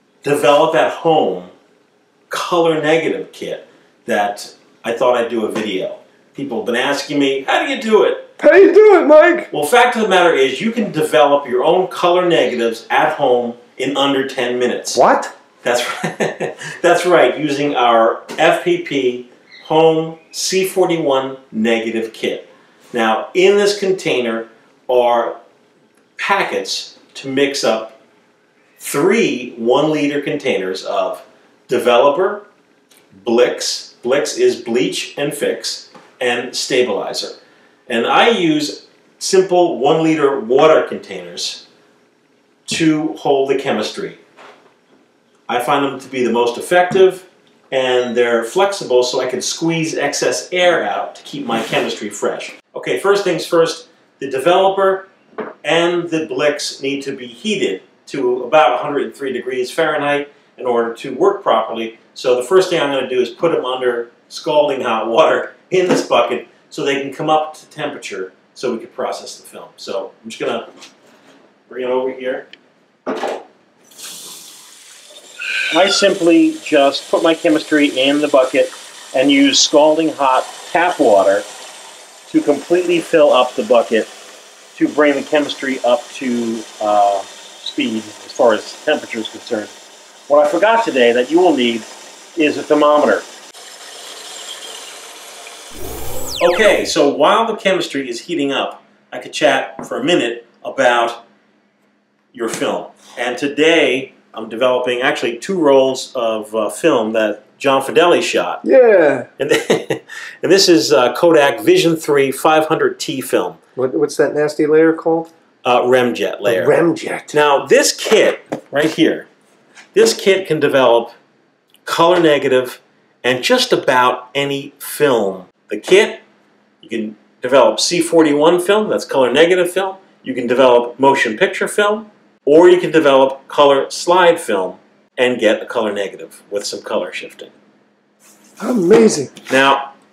develop at home, color negative kit that I thought I'd do a video. People have been asking me, how do you do it? How do you do it, Mike? Well, fact of the matter is you can develop your own color negatives at home in under 10 minutes. What? That's right. That's right. Using our FPP Home C41 negative kit. Now, in this container are packets to mix up three one liter containers of developer, Blix, Blix is bleach and fix, and stabilizer. And I use simple one liter water containers to hold the chemistry. I find them to be the most effective and they're flexible so I can squeeze excess air out to keep my chemistry fresh. Okay, first things first, the developer and the Blix need to be heated to about 103 degrees Fahrenheit in order to work properly. So the first thing I'm going to do is put them under scalding hot water in this bucket so they can come up to temperature so we can process the film. So I'm just going to bring it over here. I simply just put my chemistry in the bucket and use scalding hot tap water to completely fill up the bucket to bring the chemistry up to uh, speed as far as temperature is concerned. What I forgot today that you will need is a thermometer. Okay, so while the chemistry is heating up, I could chat for a minute about your film. And today, I'm developing actually two rolls of uh, film that John Fedeli shot. Yeah. And, and this is uh, Kodak Vision 3 500T film, What, what's that nasty layer called? uh, Remjet layer. Remjet. Now, this kit right here, this kit can develop color negative and just about any film. The kit, you can develop C41 film, that's color negative film. You can develop motion picture film, or you can develop color slide film and get a color negative with some color shifting. Amazing. Now,